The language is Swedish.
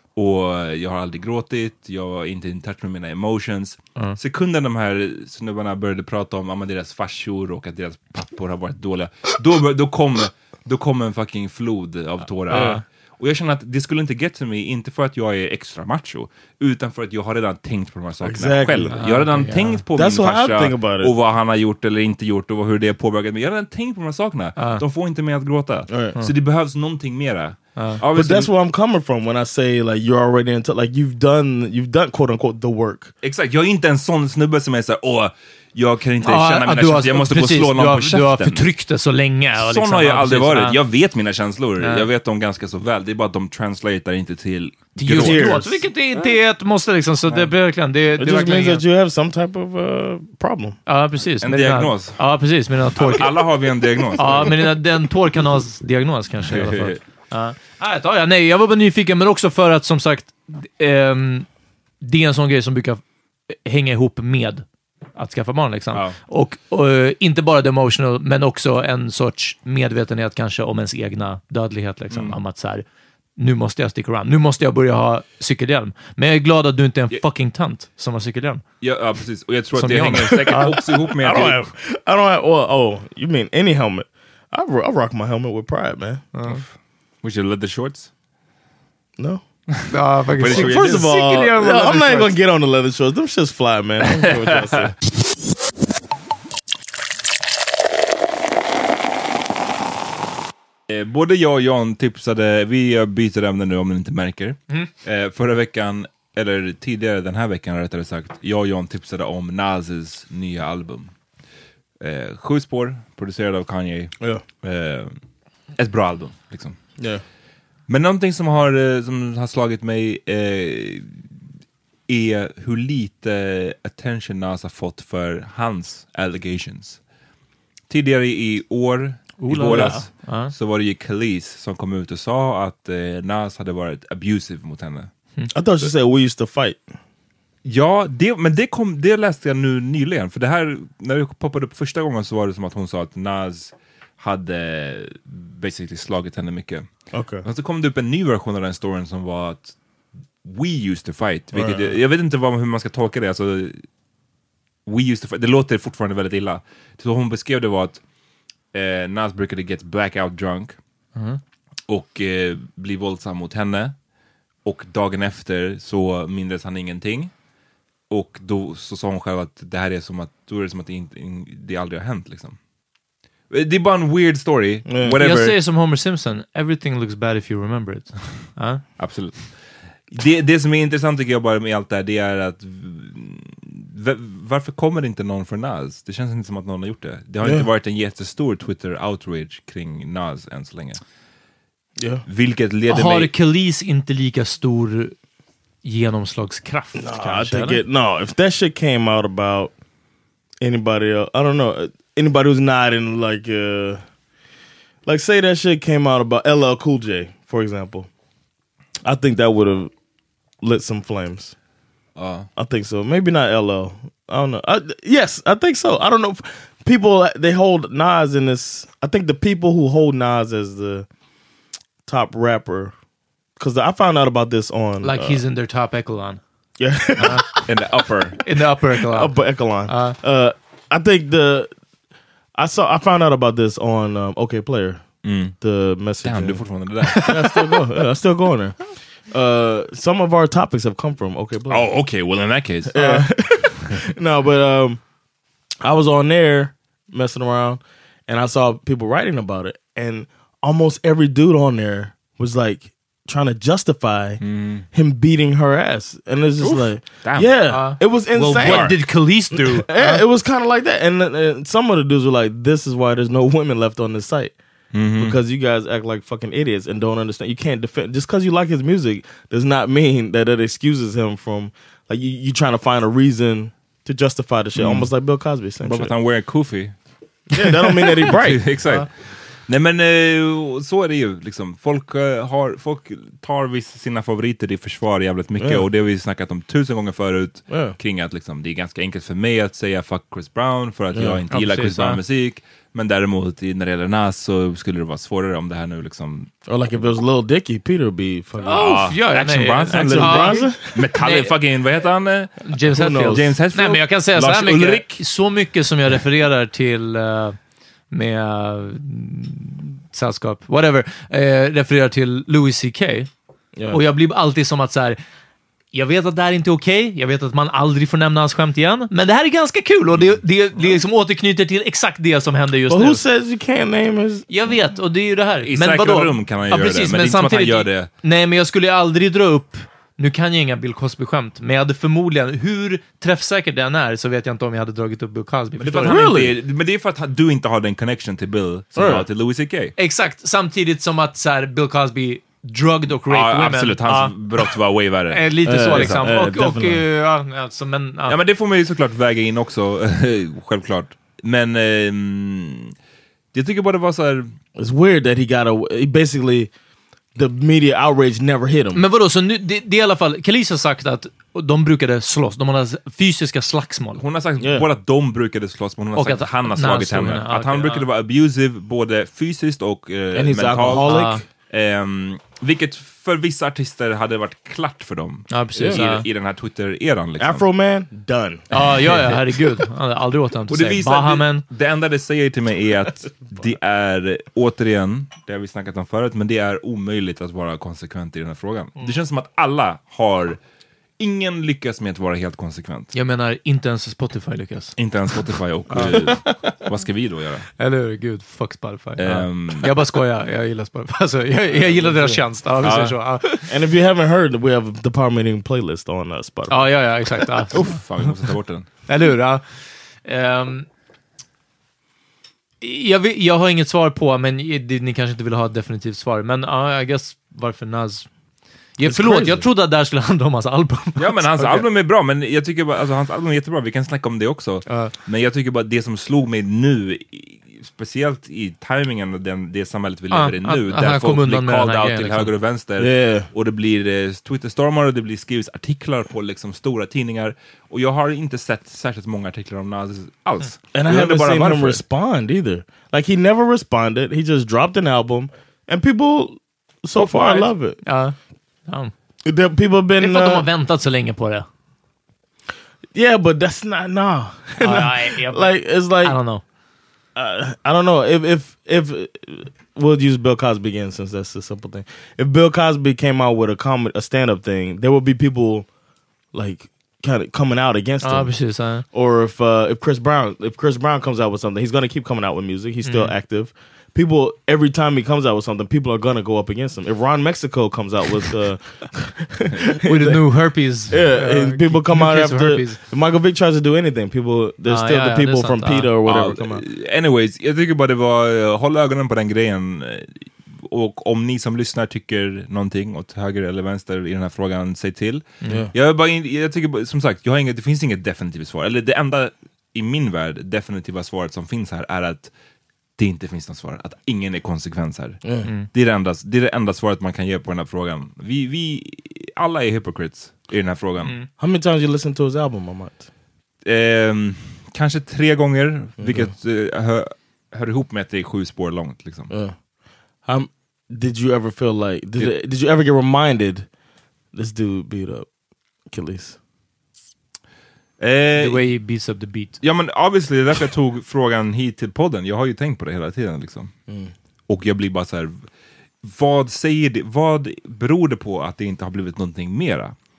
och jag har aldrig gråtit, jag är inte in touch med mina emotions. Sekunden de här snubbarna började prata om, om deras farsor och att deras pappor har varit dåliga, då, bör- då, kom, då kom en fucking flod av tårar. Ja. Och jag känner att det skulle inte get to me, inte för att jag är extra macho, utan för att jag har redan tänkt på de här sakerna Exactly. själv. Jag har redan Ah, tänkt på That's min what I think about farsa it. och vad han har gjort eller inte gjort och hur det har påverkat mig. Jag har redan tänkt på de här sakerna. Ah. De får inte mig att gråta. Right. Så det behövs någonting mera. but that's where I'm coming from when I say like you're already into like you've done you've done quote unquote the work. Exakt, jag är inte en sån snubbe som är såhär, åh, jag kan inte Ja, känna att mina du har- känslor, jag måste precis, gå och slå någon du har, på Du har käften. förtryckt det så länge. och Sån liksom, har jag ja, aldrig precis, ja. varit. Jag vet mina känslor. Nej. Jag vet dem ganska så väl. Det är bara att de translatar inte till Till just gråt, vilket det inte är ett måste liksom. Så det är verkligen... Det, det är It just means verkligen that you have some type of uh, problem. ja, precis. En Med dina- diagnos. Ja, precis. Med dina tår... Alla har vi en diagnos. Ja, men den, den tårkanalsdiagnos kanske i alla fall. Ja. Ah, jag tar jag. Nej, jag var bara nyfiken, men också för att som sagt, ehm, det är en sån grej som brukar hänga ihop med att skaffa barn. Liksom. Och, och, eh, inte bara the emotional, men också en sorts medvetenhet kanske om ens egna dödlighet. Liksom. Om att så här, nu måste jag sticka around. Nu måste jag börja ha cykelhjälm. Men jag är glad att du inte är en fucking tant som har cykelhjälm. Ja, ja, precis. Och jag tror Som att det jag. hänger säkert också ihop med I att jag, don't have I don't have well, oh you mean any helmet? I, ro- I rock my helmet with pride, man. We should let the shorts? No. Nah, fucking But it's sick- what you First do. of all, Sick in your yeah, leather I'm not even shorts. gonna get on the leather shorts. Them shits fly, man. I don't care what y'all say. Eh, Både jag och Jan tipsade, vi byter ämne nu om ni inte märker. Mm. Eh, förra veckan, eller tidigare den här veckan rättare sagt, jag och Jan tipsade om Nazis nya album. Eh, sju spår, producerad av Kanye. Eh, ett bra album, liksom. Yeah. Men någonting som har, eh, som har slagit mig eh, är hur lite attention Nas har fått för hans allegations. Tidigare i år, Ola, i våras, ja. Ja. så var det ju Khalees som kom ut och sa att eh, Nas hade varit abusive mot henne. I thought you said we used to fight. Ja, det, men det, kom, det läste jag nu nyligen. För det här, när det poppade upp första gången så var det som att hon sa att Nas hade basically slagit henne mycket. Okej. Och så kom det upp en ny version av den storyn som var att We used to fight. Vilket, Right. Jag vet inte vad, hur man ska tolka det. Alltså, we used to fight. Det låter fortfarande väldigt illa. Så hon beskrev det var att eh, Nas brukade get blackout drunk Mhm. och eh, bli våldsam mot henne. Och dagen efter så mindes han ingenting. Och då så sa hon själv att det här är som att, då är det som att det, inte, det aldrig har hänt liksom. Eh, Det är bara en weird story, whatever. Jag säger som Homer Simpson, everything looks bad if you remember it. Ja. Absolut. Det, det som är intressant tycker jag bara med allt det här, det är att mm, v- varför kommer det inte någon från Nas? Det känns inte som att någon har gjort det. Det har Ja. inte varit en jättestor Twitter-outrage kring Nas än så länge. Ja. Vilket leder Har mig... Khalees inte lika stor genomslagskraft I kanske? think eller? it. No, if that shit came out about anybody else, I don't know uh, anybody who's not in like, uh, like say that shit came out about LL Cool J, for example. I think that would have lit some flames. Uh, I think so. Maybe not LL. I don't know. I, yes, I think so. I don't know. if- People they hold Nas in this. I think the people who hold Nas as the top rapper, because I found out about this on Like uh, he's in their top echelon. yeah. in the upper. In the upper echelon. upper echelon. Uh, I think the I saw I found out about this on um, OK Player. The message. Damn, du är fortfarande där. yeah, I still go. Yeah, I still going there. Uh, some of our topics have come from OK Player. oh, okay, well in that case. no, but um, I was on there messing around, and I saw people writing about it, and almost every dude on there was like trying to justify him beating her ass, and it's just like, Damn. yeah, it was insane. Uh-huh. Uh, well, what did Khalees do? Yeah, it was kind of like that, and, uh, and some of the dudes were like, "This is why there's no women left on this site." Because you guys act like fucking idiots and don't understand. You can't defend just because you like his music does not mean that it excuses him from like you. You trying to find a reason to justify the shit, almost like Bill Cosby. Same Bara för shit. att han wear a koofy. Yeah, that don't mean that he bright. Exakt. Nej men eh, så är det ju liksom. Folk, eh, har, folk tar visst sina favoriter i försvar jävligt mycket Ja. och det har vi snackat om tusen gånger förut Ja. kring att liksom, det är ganska enkelt för mig att säga fuck Chris Brown för att Ja. jag inte Ja, gillar precis, Chris Brown ja. musik. Men däremot i- när det gäller Nas så skulle det vara svårare om det här nu liksom... Or like if it was Lil Dicky, Peter would be fucking. Oh, ja, Action nej, Bronson, Action Lil Bronson. Uh, Metallic Nej. fucking, vad heter han? eh? James Who Hetfield. knows? James Hetfield? Nej, men jag kan säga Lars så här mycket. Ulrik? Så mycket som jag refererar till eh, med eh, sällskap, whatever, eh, refererar till Louis CK. Yeah. Och jag blir alltid som att så här. Jag vet att det här inte är okej, jag vet att man aldrig får nämna hans skämt igen, men det här är ganska kul och det, det, det liksom återknyter till exakt det som händer just But who nu. says you can't name his? Jag vet, och det är ju det här. I säkra rum kan man göra det, men det är inte som att han gör det. Nej, men jag skulle aldrig dra upp... Nu kan jag inga Bill Cosby-skämt, men jag hade förmodligen... Hur träffsäker den är så vet jag inte om jag hade dragit upp Bill Cosby. Men det, är för förstår att du? han inte, men det är för att han- du inte har den connection till Bill som du har till Louis CK. Exakt, samtidigt som att så här, Bill Cosby drugged och raped Ja, women. absolut, hans brott var way värre. Ja, eh, lite Eh, så liksom. eh, och, och, definitely. eh, ja, alltså, men, ja. Ja, men det får man ju såklart väga in också, självklart. Men ehm, jag tycker bara det var så här... It's weird that he got a. He basically, the media outrage never hit him. Men vadå, så nu, det, det är i alla fall... Khalees har sagt att de brukade slåss, de hade fysiska slagsmål. Hon har sagt Yeah. både att de brukade slåss, men hon har Och sagt att att han har han slagit slog henne. henne. Att han Okej, brukade ja. vara abusive, både fysiskt och eh, And he's mentalt. alcoholic. Ehm, vilket för vissa artister hade varit klart för dem Ja, precis. i, Ja. i den här Twitter-eran. Liksom. Afro man done. Ja, ja, ja, herregud. Han hade aldrig återhämtat Och det, sig. visar, Bahamen. det, det enda det säger till mig är att det är, återigen, det har vi snackat om förut, men det är omöjligt att vara konsekvent i den här frågan. Det känns som att alla har, ingen lyckas med att vara helt konsekvent. Jag menar, inte ens Spotify lyckas. Inte ens Spotify och eh, vad ska vi då göra? Eller hur? Gud, fuck Spotify. Ehm. Ja. Jag bara skojar. Jag gillar Spotify. Alltså, jag, jag gillar deras tjänst. Ja, vi säger så. Ja, And if you haven't heard, we have the Power Meeting playlist on uh, Spotify. ja, ja, ja exakt. Ja. Fan, vi måste ta bort den. Eller hur? Ja. Ehm, jag, vet- jag har inget svar på, men i- det, ni kanske inte vill ha ett definitivt svar. Men ja, I guess varför Nas... Ja, It's förlåt, crazy. jag trodde att det här skulle handla om hans album. Ja men hans album är bra, men jag tycker bara, alltså hans album är jättebra, vi kan snacka om det också. Men jag tycker bara det som slog mig nu, i- speciellt i timingen av den, det samhället vi Ja, lever att- i nu, att där han kom folk blir undan med den called här out grejen, till liksom. höger och vänster Yeah. och det blir eh, twitterstormar och det blir skrivs artiklar på liksom stora tidningar och jag har inte sett särskilt många artiklar om Nas alls. Mm. And I jag undrar haven't bara seen him varför. respond either. Like he never responded. He just dropped an album, and people so far right. love it. Ja. Ja. The people have Det är been för att de har uh, väntat så länge på det. yeah, but that's not nah. I, like it's like I don't know. Uh, I don't know if if if we'll use Bill Cosby again since that's a simple thing. If Bill Cosby came out with a comedy, a stand up thing, there would be people like kind of coming out against Ja, him. precis. Ja. Or if uh, if Chris Brown if Chris Brown comes out with something, he's gonna keep coming out with music. He's still Mhm. active. People every time he comes out with something, people are gonna go up against him. If Ron Mexico comes out with uh, With the new herpes, yeah, uh, and people come new out case of after. herpes. If Michael Vick tries to do anything, people there's Ah, still ja, the ja, people det är from sant, PETA ja. or whatever Ja, come out. Anyways, jag tycker bara det var, eh, håll ögonen på den grejen. eh, Och om ni som lyssnar tycker någonting åt höger eller vänster i den här frågan, säg till. Mm. Ja. Jag, är bara in, jag tycker bara- som sagt, jag har inget, det finns inget definitivt svar. Eller det enda i min värld definitiva svaret som finns här är att det inte finns något svar, att ingen är konsekvens här. Mm. Mm. Det, är det, enda, det är det enda svaret man kan ge på den här frågan. Vi, vi alla är hypocrites i den här frågan. How many times you listen to his album, Amat? Ehm, kanske tre gånger, vilket eh, hör, hör ihop med att det är sju spår långt. Liksom. Um, did you ever feel like did Yeah. it- did you ever get reminded this dude beat up Achilles? the way he beats up the beat. Eh, Ja men obviously, det är därför jag tog frågan hit till podden. Jag har ju tänkt på det hela tiden. Liksom. Mm. Och jag blir bara så här, vad säger det, vad beror det på att det inte har blivit någonting mera?